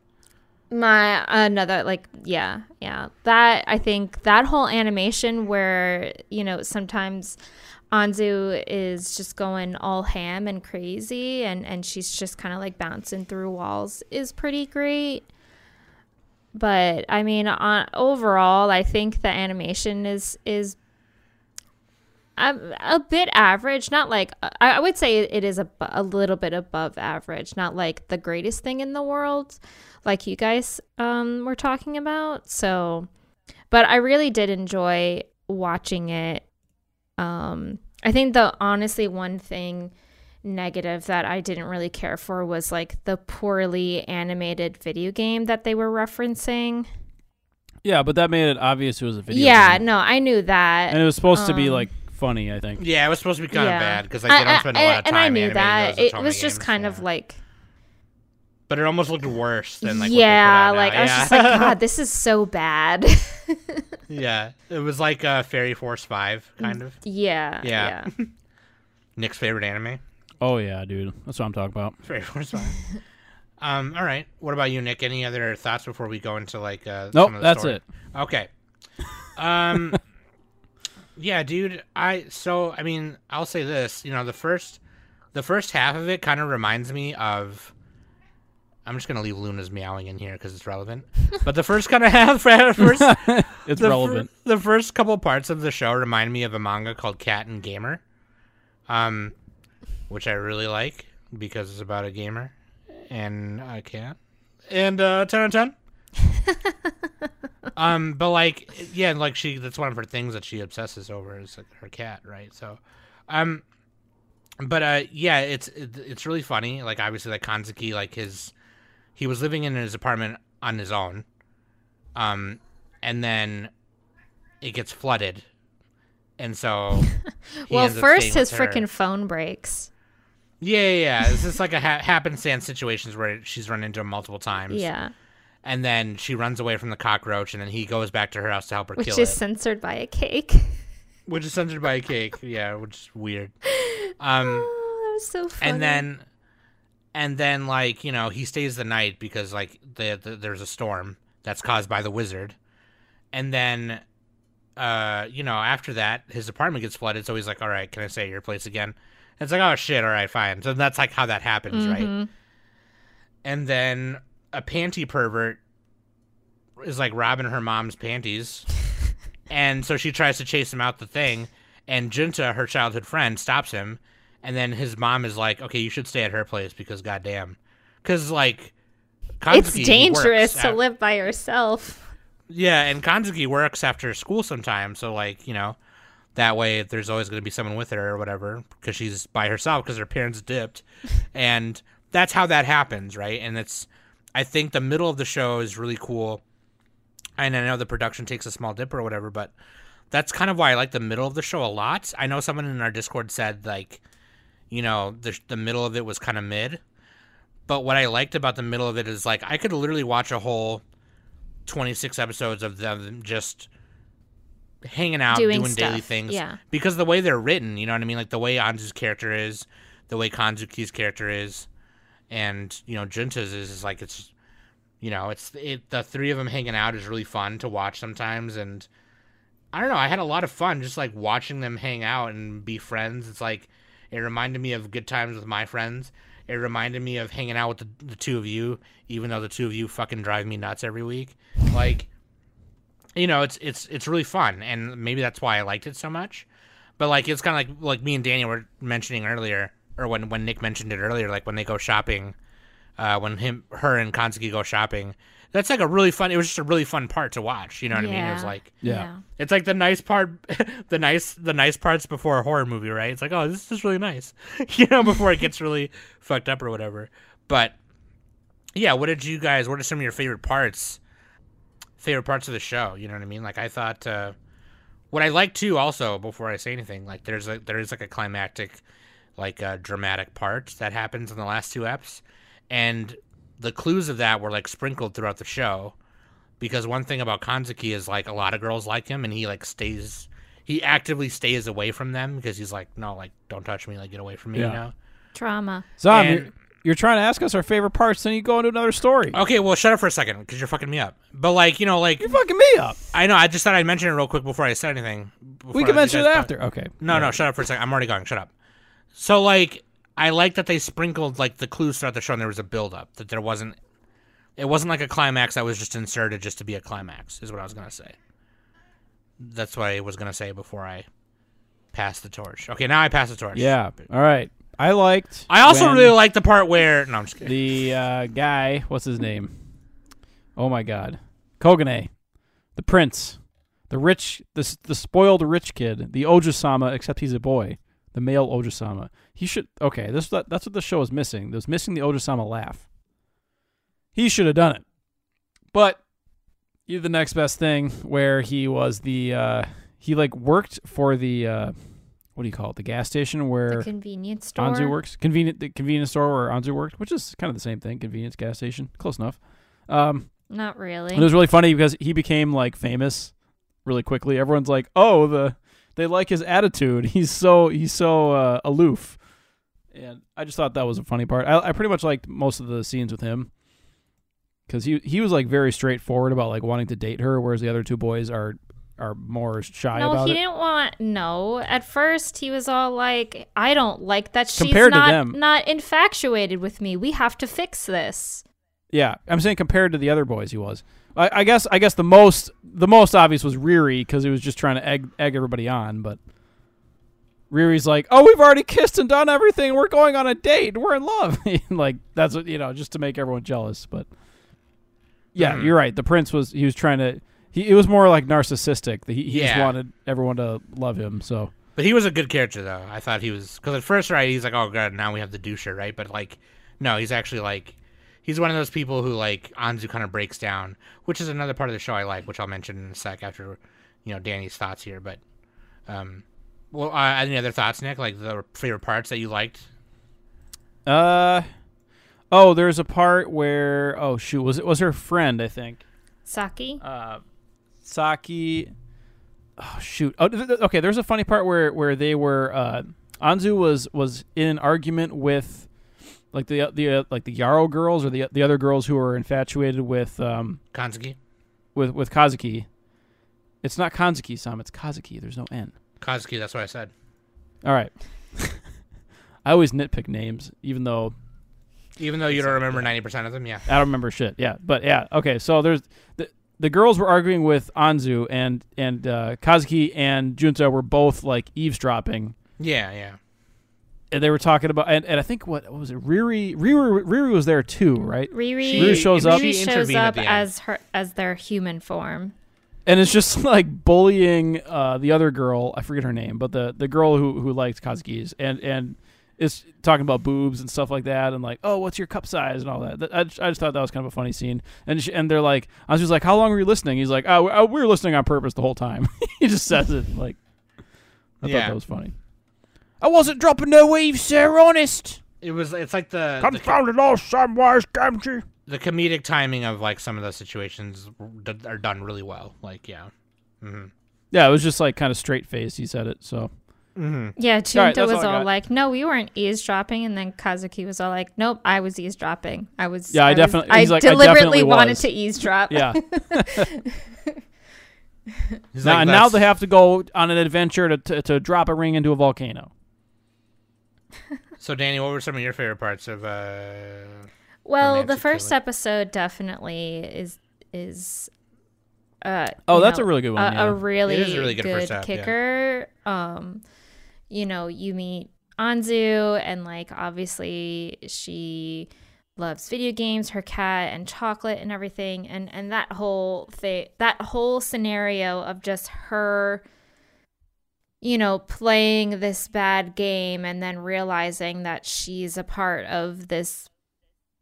my another like yeah yeah that i think that whole animation where you know sometimes anzu is just going all ham and crazy and and she's just kind of like bouncing through walls is pretty great. But i mean on overall i think the animation is is a, a bit average not like uh, I, I would say it is a, a little bit above average not like the greatest thing in the world like you guys um were talking about so. But i really did enjoy watching it um i think the honestly one thing negative that i didn't really care for was like the poorly animated video game that they were referencing yeah, but that made it obvious it was a video. Game. Yeah game. no i knew that and it was supposed to be um, like funny. I think. Yeah, it was supposed to be kind Yeah. of bad because like they don't spend a lot of time and I knew that it was just games, kind yeah. of like But it almost looked worse than like yeah, what they put like now. I was yeah. just like, God, this is so bad. yeah, it was like uh, Fairy Force Five kind of. yeah, Yeah. yeah. Nick's favorite anime. Oh yeah, dude, that's what I'm talking about. Fairy Force Five. um. All right. What about you, Nick? Any other thoughts before we go into like uh? Nope, some of the that's story? it. Okay. Um. yeah, dude. I so I mean I'll say this. You know the first, the first half of it kind of reminds me of. I'm just gonna leave Luna's meowing in here because it's relevant. But the first kind of half, first It's the fir- relevant. the first couple parts of the show remind me of a manga called Cat and Gamer, um, which I really like because it's about a gamer and a cat, and uh, ten out of ten. um, but like, yeah, like she that's one of her things that she obsesses over is like, her cat, right? So, um, but uh, yeah, it's it, it's really funny. Like obviously, like Kanzuki, like his he was living in his apartment on his own, um, and then it gets flooded, and so Well, first his freaking phone breaks. Yeah, yeah, yeah. It's just like a ha- happenstance situations where she's run into him multiple times. Yeah. And then she runs away from the cockroach, and then he goes back to her house to help her Which kill it. Which is censored by a cake. which is censored by a cake. Yeah, which is weird. Um, oh, that was so funny. and then, and then like you know he stays the night because like the, the there's a storm that's caused by the wizard, and then, uh, you know after that his apartment gets flooded, so he's like, all right, can I stay at your place again? And it's like, oh shit, all right, fine. So that's like how that happens, right? Mhm. and then a panty pervert is like robbing her mom's panties and so she tries to chase him out the thing and junta her childhood friend stops him and then his mom is like okay you should stay at her place because goddamn. Because like it's dangerous to at- live by yourself. yeah and kanzuki works after school sometimes so like you know that way there's always going to be someone with her or whatever because she's by herself because her parents dipped. And that's how that happens right? And it's i think the middle of the show is really cool. And i know the production takes a small dip or whatever but that's kind of why i like the middle of the show a lot. I know someone in our discord said like you know the, the middle of it was kind of mid. But what i liked about the middle of it is like i could literally watch a whole 26 episodes of them just hanging out Doing doing, daily things yeah. because the way they're written you know what i mean? Like the way anzu's character is the way kanzuki's character is and you know junta's is, is like it's you know it's it the three of them hanging out is really fun to watch sometimes and i don't know i had a lot of fun just like watching them hang out and be friends. It's like it reminded me of good times with my friends. It reminded me of hanging out with the, the two of you even though the two of you fucking drive me nuts every week. Like you know it's it's it's really fun and maybe that's why i liked it so much. But like it's kind of like like me and Danny were mentioning earlier, or when when Nick mentioned it earlier, like when they go shopping, uh, when him, her, and Kanzuki go shopping, that's like a really fun. It was just a really fun part to watch. You know what I mean? It was like Yeah. it's like the nice part, the nice the nice parts before a horror movie, right? It's like oh, this is really nice, you know, before it gets really fucked up or whatever. But yeah, what did you guys? What are some of your favorite parts? Favorite parts of the show? You know what I mean? Like I thought. Uh, what I like too, also before I say anything, like there's like there is like a climactic, like uh, dramatic part that happens in the last two eps, and the clues of that were like sprinkled throughout the show. Because one thing about Kanzuki is like a lot of girls like him, and he like stays, he actively stays away from them because he's like, no, like don't touch me, like get away from me, Yeah. you know. Trauma. Zom, And- you're, you're trying to ask us our favorite parts, then you go into another story. Okay, well, shut up for a second because you're fucking me up. But like, you know, like You're fucking me up. I know, I just thought I'd mention it real quick before I said anything. We can let mention it guys talk. after. Okay. No, no, shut up for a second. I'm already going. Shut up. So like, I like that they sprinkled like the clues throughout the show, and there was a build up. That there wasn't, it wasn't like a climax that was just inserted just to be a climax. Is what I was gonna say. That's what I was gonna say before I passed the torch. Okay, now I pass the torch. Yeah. All right. I liked. I also really like the part where no, I'm just kidding. the uh, guy. What's his name? Oh my God, Kogane, the prince, the rich, the the spoiled rich kid, the Ojusama, except he's a boy, the male Ojusama. He should. Okay, this that's what the show is missing. It was missing the Ojusama laugh. He should have done it, but he did the next best thing where he was the uh, he like worked for the uh, what do you call it? The gas station where The convenience store. Anzu works. Convenient the convenience store where Anzu worked, which is kind of the same thing. Convenience gas station, close enough. Um, Not really. and it was really funny because he became like famous really quickly. Everyone's like, "Oh, the they like his attitude. He's so he's so uh, aloof." And I just thought that was a funny part. I, I pretty much liked most of the scenes with him because he he was like very straightforward about like wanting to date her, whereas the other two boys are are more shy no, about he it. didn't want. No, at first he was all like, "I don't like that she's Compared not not infatuated with me. We have to fix this." Yeah, I'm saying compared to the other boys, he was. I, I guess. I guess the most the most obvious was Riri because he was just trying to egg egg everybody on. But Riri's like, "Oh, we've already kissed and done everything. We're going on a date. We're in love." like that's what you know, just to make everyone jealous. But yeah, Mhm. you're right. The prince was he was trying to. He it was more like narcissistic. He, he just wanted everyone to love him. So But he was a good character though. I thought he was because at first, right, he's like, oh god, now we have the doucher, right? But like, no, he's actually like, he's one of those people who like Anzu kind of breaks down, which is another part of the show I like, which I'll mention in a sec after, you know, Danny's thoughts here. But, um, well, uh, any other thoughts, Nick? Like the favorite parts that you liked? Uh, oh, there's a part where oh shoot, was it was her friend? I think. Saki. Uh, Saki. Oh shoot. Oh, th- th- okay. There's a funny part where where they were. Uh, Anzu was was in an argument with, like the the uh, like the Yarrow girls or the the other girls who are infatuated with um Kanzuki. with with Kazuki. It's not Kanzuki, Sam. It's Kazuki. There's no N. Kazuki, that's what I said. All right. I always nitpick names, even though Even though you don't remember 90% of them, yeah. I don't remember shit. Yeah, but yeah, okay. So there's the the girls were arguing with Anzu and and uh, Kazuki and Junta were both like eavesdropping, Yeah, yeah. And they were talking about and, and I think what, what was it? Riri Riri Riri was there too, right? Riri, Riri shows up- Riri She shows up as her as their human form. And it's just like bullying uh, the other girl. I forget her name, but the the girl who who liked Kazuki's and and is talking about boobs and stuff like that, and like, oh, what's your cup size and all that. That- I, just- I just thought that was kind of a funny scene. And she, and they're like, I was just like, how long were you listening? He's like, oh, we- we were listening on purpose the whole time. he just says it like, I Yeah. thought that was funny. I wasn't dropping no weave, sir. Honest. It was, it's like the, the, Confounded all Samwise Gamgee. the comedic timing of like some of those situations are done really well. Like, yeah. hmm Yeah, it was just like kind of straight faced. He said it. So hmm Yeah, right, Junta that's was all all like, "No, we weren't eavesdropping," and then Kazuki was all like, "Nope, I was eavesdropping. I was." Yeah, I was- definitely- I he's like, I deliberately definitely wanted was. to eavesdrop. yeah. Now, like, now they have to go on an adventure to, to, to drop a ring into a volcano. So, Danny, what were some of your favorite parts of, uh, Well, the first thriller. episode definitely is is. Uh, Oh, that's know, a really good one, A, yeah. a really, a really good first half, yeah. kicker. Um, you know, you meet Anzu, and like obviously she loves video games, her cat, and chocolate, and everything, and and that whole thing, that whole scenario of just her you know, playing this bad game and then realizing that she's a part of this